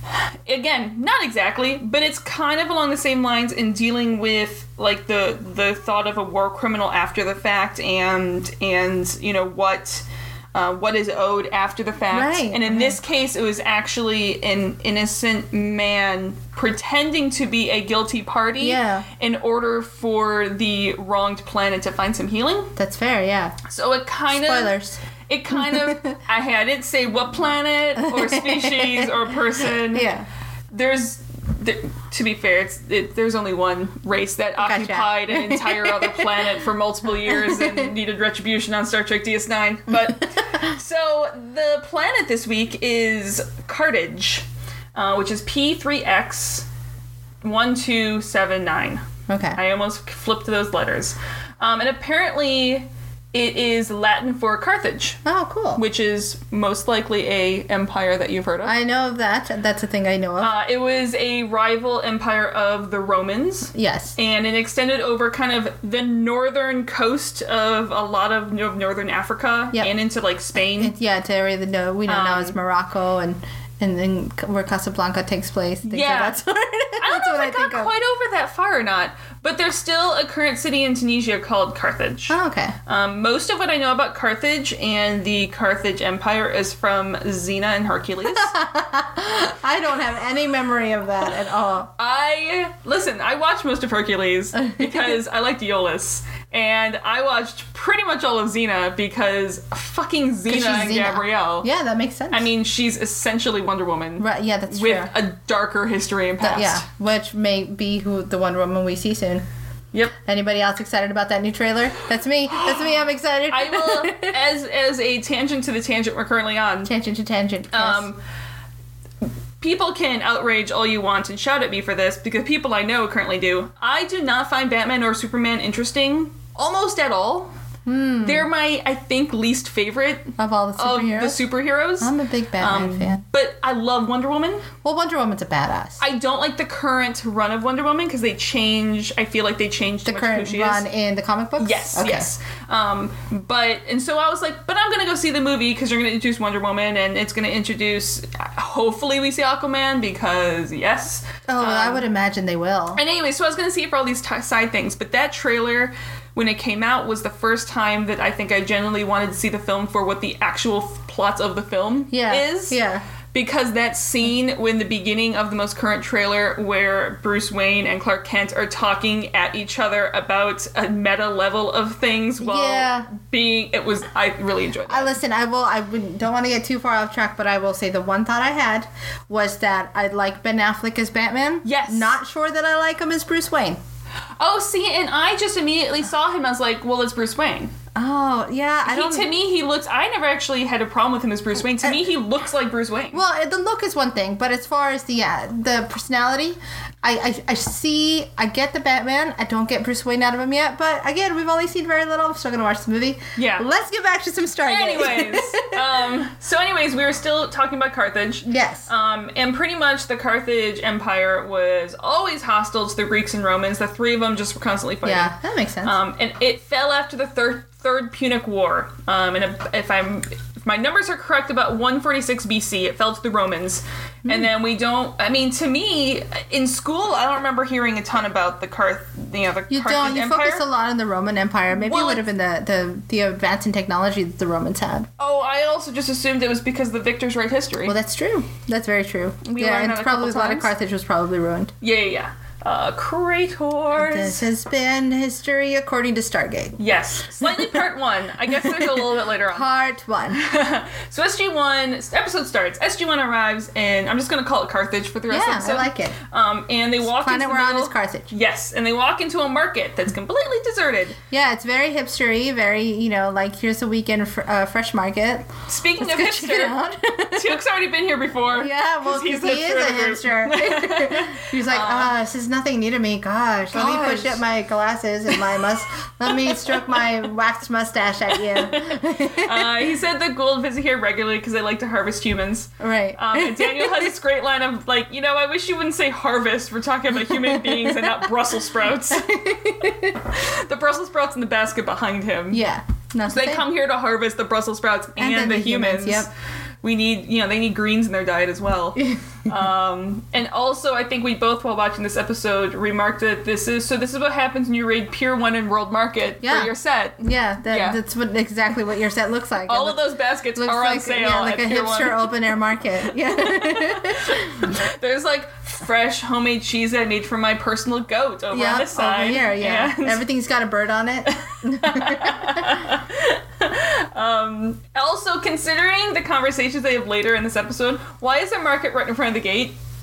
again, not exactly, but it's kind of along the same lines in dealing with like the the thought of a war criminal after the fact and and you know what uh, what is owed after the fact. Right, and in right. this case, it was actually an innocent man pretending to be a guilty party Yeah. in order for the wronged planet to find some healing. That's fair. Yeah. So it kind of Spoilers. it kind of I, had- I didn't say what planet or species or person Yeah. there's th- to be fair it's it, there's only one race that Gotcha. occupied an entire other planet for multiple years and needed retribution on star trek ds9 but so the planet this week is cartage uh, which is p3x 1279 Okay. i almost flipped those letters um, and apparently it is latin for carthage Oh, cool. which is most likely a empire that you've heard of I know of that. That's a thing I know of. uh, it was a rival empire of the Romans, yes. and it extended over kind of the northern coast of a lot of no- northern Africa Yep. and into like Spain. It's, yeah, it's area that no, we know now Um, is Morocco and and then where Casablanca takes place. Things Yeah. of that sort. I don't That's know if what I it got think of. quite over that far or not, but there's still a current city in Tunisia called Carthage. Oh, okay. Um, most of what I know about Carthage and the Carthage Empire is from Xena and Hercules. I don't have any memory of that at all. I listen. I watched most of Hercules because I liked Aeolus, and I watched pretty much all of Xena because fucking Xena she's and Xena. Gabrielle. Yeah, that makes sense. I mean, she's essentially Wonder Woman right, yeah, that's with true. a darker history and past. yeah, which may be who the Wonder Woman we see soon. Yep. Anybody else excited about that new trailer? That's me. That's me. I'm excited. I will, as as a tangent to the tangent we're currently on. tangent to tangent. yes. Um, people can outrage all you want and shout at me for this because people I know currently do. I do not find Batman or Superman interesting almost at all. Hmm. They're my, I think, least favorite Of all the of superheroes. the um, superheroes. I'm a big Batman fan. But I love Wonder Woman. well, Wonder Woman's a badass. I don't like the current run of Wonder Woman because they change. I feel like they change the too much current who she run is. in the comic books. Yes, yes. Um, but and so I was like, but I'm gonna go see the movie because you're gonna introduce Wonder Woman and it's gonna introduce. Hopefully, we see Aquaman because yes. Oh, I would imagine they will. Um, And anyway, so I was going to see it for all these t- side things, but that trailer, when it came out, was the first time that I think I genuinely wanted to see the film for what the actual f- plot of the film Yeah, is. yeah. Because that scene when the beginning of the most current trailer where Bruce Wayne and Clark Kent are talking at each other about a meta level of things while Yeah. being it was I really enjoyed that. I listen. I will. I wouldn't- don't want to get too far off track, but I will say the one thought I had was that I like Ben Affleck as Batman. Yes. Not sure that I like him as Bruce Wayne. oh see and I just immediately saw him I was like, well it's Bruce Wayne. Oh yeah, I He, don't. to me, he looks. I never actually had a problem with him as Bruce Wayne. To me, he looks like Bruce Wayne. well, eh, the look is one thing, but as far as the uh, the personality, I, I I see. I get the Batman. I don't get Bruce Wayne out of him yet. But again, we've only seen very little. I'm still gonna watch the movie. Yeah. Let's get back to some Stargate. anyways, um, so anyways, we were still talking about Carthage. yes. Um, and pretty much the Carthage Empire was always hostile to the Greeks and Romans. The three of them just were constantly fighting. yeah, that makes sense. Um, and it fell after the third Third Punic War. Um, and if- if I'm if my numbers are correct, about 146 BC, it fell to the Romans. Hmm. And then we don't. I mean, to me, in school, I don't remember hearing a ton about the Carth. You know, the Carthage You don't. You Empire. focus a lot on the Roman Empire. Maybe Well, it would have been the, the the advance in technology that the Romans had. Oh, I also just assumed it was because the victors write history. Well, that's true. That's very true. We yeah, learned and that a probably couple a lot of times. Carthage was probably ruined. yeah, yeah, yeah. Uh, This creators. has been history according to Stargate. Yes, slightly part one. I guess there's a little bit later on. Part one. So SG One episode starts. SG One arrives, and I'm just gonna call it Carthage for the rest Yeah, of the I episode. like it. Um, and they walk Planet into we're the on middle- is Carthage. Yes, and they walk into a market that's completely deserted. Yeah, it's very hipstery. Very, you know, like here's a weekend fr- uh, fresh market. Speaking of Let's go check it hipster, out. Tuke's already been here before. Yeah, well, 'cause he's because the he is third a of the group. hamster. He's like, ah, this is nothing new to me. Gosh, let me push Um, Gosh. up my glasses and my must. let me stroke my waxed mustache at you. Uh, he said the gold visit here regularly because they like to harvest humans. Right. Um, and Daniel has this great line of like, you know, I wish you wouldn't say harvest. We're talking about human beings and not Brussels sprouts. the Brussels sprouts in the basket behind him. yeah. No, So they come here to harvest the Brussels sprouts and, then the, the humans. humans, yep. We need, you know, they need greens in their diet as well. um, and also, I think we both, while watching this episode, remarked that this is so. This is what happens when you raid Pier One and World Market Yeah. for your set. Yeah, that, Yeah. that's what exactly what your set looks like. All It of those baskets are on like, sale yeah, like at a Pier hipster 1. open air market. Yeah, There's like fresh homemade cheese that I made from my personal goat over yeah, on this side. over here. Yeah, And everything's got a bird on it. also, considering the conversations they have later in this episode, why is there market right in front of the gate?